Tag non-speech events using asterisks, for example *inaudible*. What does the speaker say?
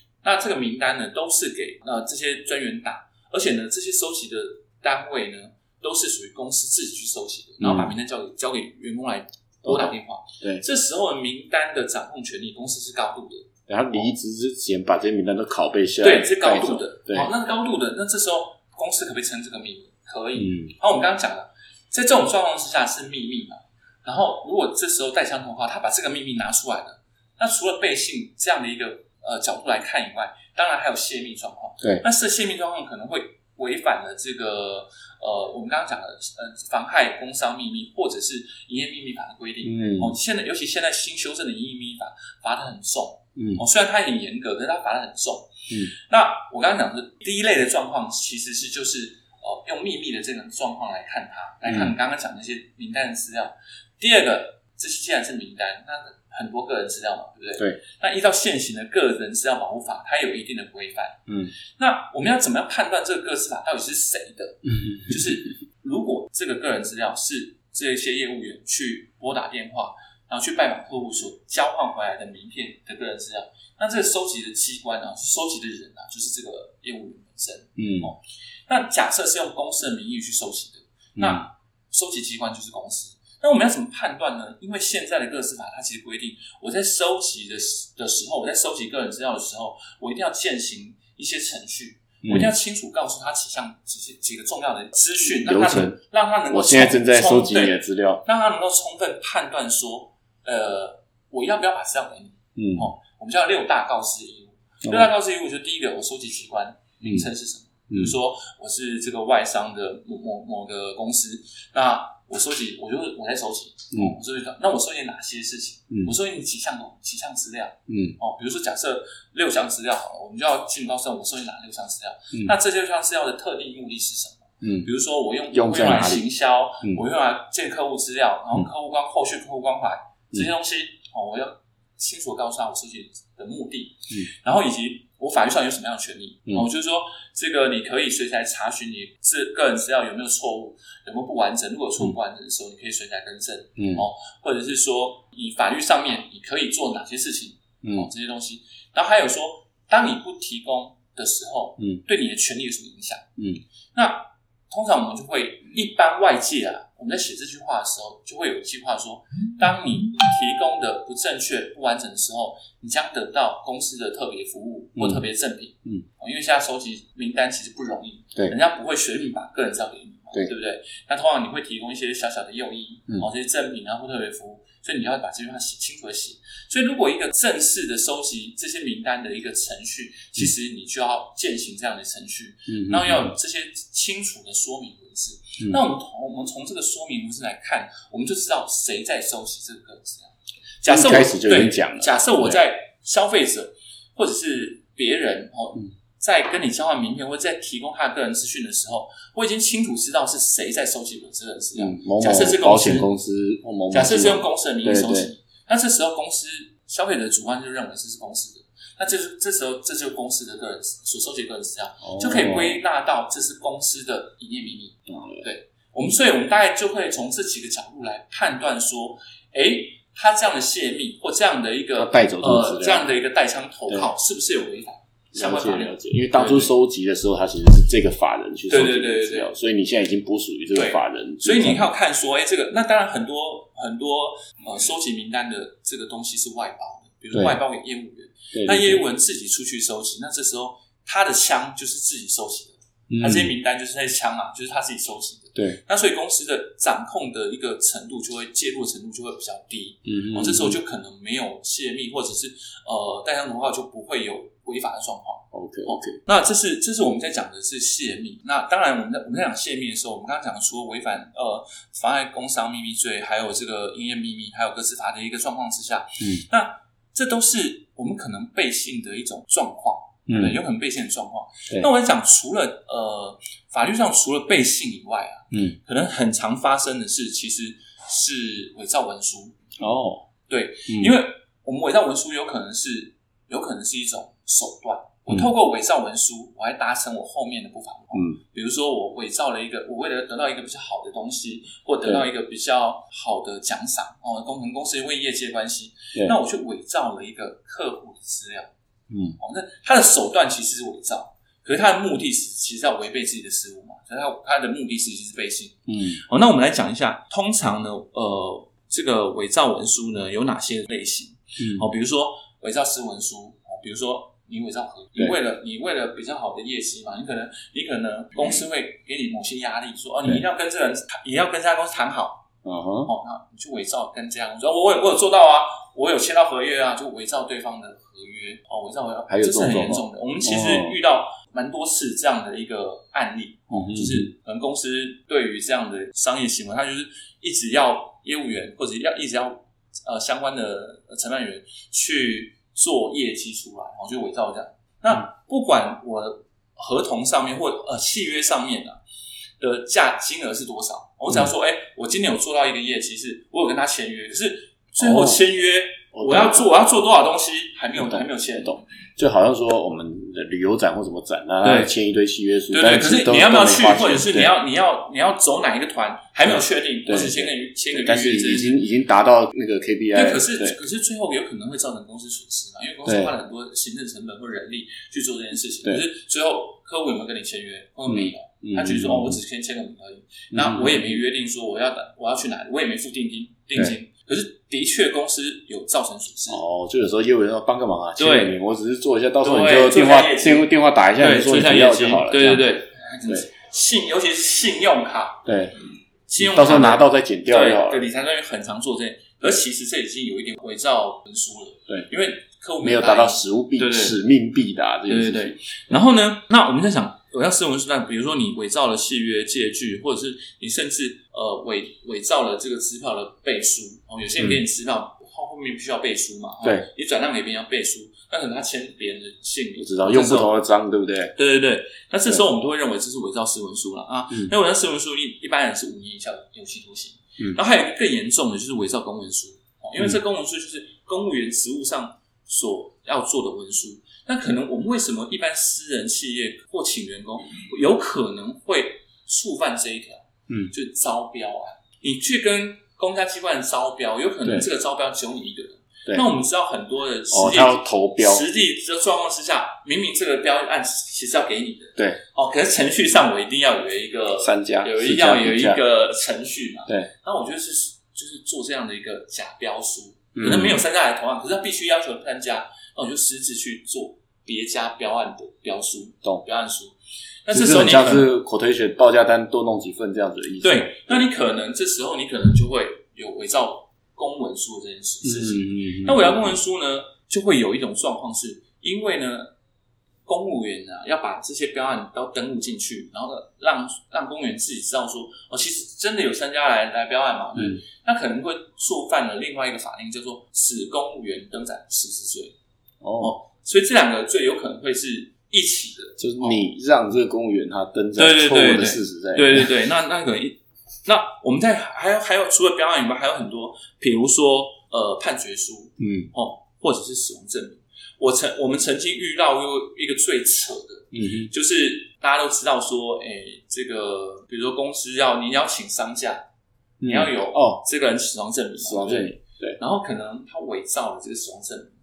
那这个名单呢都是给呃这些专员打，而且呢这些收集的单位呢都是属于公司自己去收集的，然后把名单交给交给员工来拨打电话。对，这时候名单的掌控权利，公司是高度的。然后离职之前把这些名单都拷贝下来，对，是高度的。对，好，那是高度的，那这时候公司可不可以称这个秘密？可以。嗯好，我们刚刚讲了，在这种状况之下是秘密嘛。然后，如果这时候带枪投靠，他把这个秘密拿出来了，那除了背信这样的一个呃角度来看以外，当然还有泄密状况。对那这泄密状况可能会违反了这个呃我们刚刚讲的呃妨害工商秘密或者是营业秘密法的规定。嗯哦，现在尤其现在新修正的营业秘密法罚的很重。嗯哦，虽然它很严格，可是它罚的很重。嗯，那我刚刚讲的第一类的状况，其实是就是呃用秘密的这种状况来看它，来看你刚刚讲那些名单的资料。第二个，这些既然是名单，那很多个人资料嘛，对不对？对。那依照现行的个人资料保护法，它有一定的规范。嗯那我们要怎么样判断这个个资法到底是谁的？嗯 *laughs* 就是如果这个个人资料是这些业务员去拨打电话，然后去拜访客户所交换回来的名片的个人资料，那这个收集的机关啊，收集的人啊，就是这个业务员本身。嗯那假设是用公司的名义去收集的，嗯那收集机关就是公司。那我们要怎么判断呢？因为现在的个资法它其实规定，我在收集的时的时候，我在收集个人资料的时候，我一定要践行一些程序，嗯我一定要清楚告诉他几项几些几个重要的资讯，让他能让他能够我现在正在收集你的资料，让他能够充分判断说，呃，我要不要把资料给你？嗯哦，我们叫六大告知义务。哦六大告知义务就第一个，我收集机关名称是什么？比如嗯说我是这个外商的某某某个公司，那我收集，我就是我在收集，嗯哦，我收集到，那我收集哪些事情？嗯我收集几项几项资料？嗯哦，比如说假设六项资料好了，我们就要清楚告诉我收集哪六项资料。嗯那这六项资料的特定目的是什么？嗯比如说我用用用来行销，嗯我用来建客户资料，然后嗯客户关后续客户关怀这嗯些东西，哦，我要清楚告诉他我收集的目的，嗯，然后以及我法律上有什么样的权利，嗯。哦，就是说这个你可以随时来查询你这个人资料有没有错误，有没有不完整，如果有错误不完整的时候，你可以随时来更正，嗯。哦或者是说你法律上面你可以做哪些事情，哦嗯，这些东西，然后还有说，当你不提供的时候，嗯，对你的权利有什么影响？嗯，那通常我们就会一般外界啊，我们在写这句话的时候，就会有一句话说，当你提供的不正确、不完整的时候，你将得到公司的特别服务或嗯特别赠品。嗯哦，因为现在收集名单其实不容易，对人家不会随便把个人资料给你嘛，对对不对？那通常你会提供一些小小的诱因，嗯哦，这些赠品啊或特别服务，所以你要把这句话写清楚的写。所以，如果一个正式的收集这些名单的一个程序，其实你就要践行这样的程序，嗯，然后要有这些清楚的说明文字。嗯那我们从我们从这个说明文字来看，我们就知道谁在收集这个资料。假设我对讲了假设我在消费者或者是别人哦嗯，在跟你交换名片或者在提供他的个人资讯的时候，我已经清楚知道是谁在收集我这个资料。嗯某某假设是保公司险公司某某假设是用公司的名义收对。集，那这时候公司消费者主观就认为这是公司的。那这是这时候这就是公司的个人所收集的个人资料，哦。就可以归纳到这是公司的营业秘密。懂了。我们所以，我们大概就会从这几个角度来判断说，诶，他这样的泄密或这样的一个呃这样的一个带枪投靠，是不是有违反相关法律？了解，因为当初收集的时候，他其实是这个法人去收集对对对对。的资料，所以你现在已经不属于这个法人，所以你要看说，哎，这个那当然很多很多呃收集名单的这个东西是外包的，比如说外包给业务员，对那业务员自己出去收集，那这时候他的枪就是自己收集的，嗯。他这些名单就是那些枪啊，就是他自己收集的。对，那所以公司的掌控的一个程度就会介入的程度就会比较低，嗯哦，这时候就可能没有泄密，或者是呃带枪投靠就不会有违法的状况。OK OK，那这是这是我们在讲的是泄密。那当然，我们在我们在讲泄密的时候，我们刚刚讲的除了违反呃妨碍工商秘密罪，还有这个营业秘密，还有个资法的一个状况之下，嗯，那这都是我们可能背信的一种状况，嗯有可能背信的状况对。那我在讲，除了呃法律上除了背信以外啊，嗯，可能很常发生的是，其实是伪造文书。哦，对，嗯因为我们伪造文书有可能是有可能是一种手段。我嗯透过伪造文书，我还达成我后面的不法。嗯，比如说我伪造了一个，我为了得到一个比较好的东西，或得到一个比较好的奖赏哦，公可能公司因为业界关系，那我去伪造了一个客户的资料嗯，哦，那他的手段其实是伪造，可是他的目的是其实要违背自己的事物嘛，所以他他的目的其实是背信。嗯，好，那我们来讲一下，通常呢，呃，这个伪造文书呢有哪些类型？嗯哦，比如说伪造私文书，哦，比如说你伪造合，你为了你为了比较好的业绩嘛，你可能你可能公司会给你某些压力，说哦，你一定要跟这个人谈，你要跟这家公司谈好，嗯哼，哦，那你去伪造跟这家公司，哦我有我有做到啊，我有签到合约啊，就伪造对方的合约，哦，伪造伪造，还有这是很严重的。我们其实哦。遇到蛮多次这样的一个案例，哦，嗯就是可能公司对于这样的商业行为，他就是一直要业务员或者要一直要呃相关的呃承办员去做业绩出来，我就伪造这样。那不管我合同上面或呃契约上面啊的价金额是多少，我只要说，哎、我今年有做到一个业绩，是我有跟他签约，可是最后哦签约、我我要做我要做多少东西还没有还没有签，懂。就好像说我们的旅游展或什么展，那他对签一堆契约书，对对，可是你要不要去，或者是你要你要你要走哪一个团，还没有确定，对或是签个签个约但是已经已经达到那个 KPI，对，可是可是最后有可能会造成公司损失嘛，因为公司花了很多行政成本或人力去做这件事情。可是最后客户有没有跟你签约？或者没有？嗯他只是说哦，我只签签个名而已。那我也没约定说我要我要去哪里，我也没付定金定金。可是的确公司有造成损失。哦，就有时候业务员说帮个忙啊，签对个名，我只是做一下，到时候你就电话电电话打一下，你说要就好了，对对对，对。信尤其是信用卡，对，信用卡。到时候拿到再减掉就好对，理财专员很常做这件，而其实这已经有一点伪造文书了。对，因为客户没有达到答应使务必使命必达这件事情，对对对。然后呢，那我们在想，我要私文书，那比如说你伪造了契约借据，或者是你甚至呃伪伪造了这个支票的背书哦，有些人给你支票。后后面必须要背书嘛？哦对，你转让给别人要背书，那可能他签别人的姓名，我知道用不同的章，对不对？对对对，那这时候我们都会认为这是伪造私文书了啊。嗯那伪造私文书一一般人是五年以下的有期徒刑。嗯然后还有一个更严重的就是伪造公文书，哦，因为这公文书就是公务员职务上所要做的文书。那可能我们为什么一般私人企业或请员工有可能会触犯这一条？嗯就是招标啊，你去跟公家机关招标，有可能这个招标只有你一个人。对那我们知道很多的实哦，要投标，实际的状况之下，明明这个标案其实要给你的，对，哦，可是程序上我一定要有一个三家有一要有一个程序嘛，对。那我觉得是就是做这样的一个假标书，嗯可能没有三家来投案，可是他必须要求三家，那我就私自去做别家标案的标书，懂标案书。那这时候你可能是 quotation 报价单多弄几份这样子的意思。对，那你可能这时候你可能就会有伪造公文书这件事事情。嗯，嗯嗯。那伪造公文书呢，就会有一种状况是，因为呢，公务员啊要把这些标案都登录进去，然后呢，让让公务员自己知道说，哦，其实真的有三家来来标案嘛，对，嗯那可能会触犯了另外一个法令，叫做使公务员登载失实罪，哦，所以这两个罪有可能会是一起的，就是你让这个公务员他登载错误的事实在，对对对，那那可能一，那我们在还有还有除了标案以外，还有很多，比如说呃判决书，嗯，哦，或者是死亡证明。我曾我们曾经遇到过一个最扯的，嗯哼，就是大家都知道说，哎，这个比如说公司要你要请丧假，你要有哦，这个人死亡证明，死亡证明对，然后可能他伪造了这个死亡证明。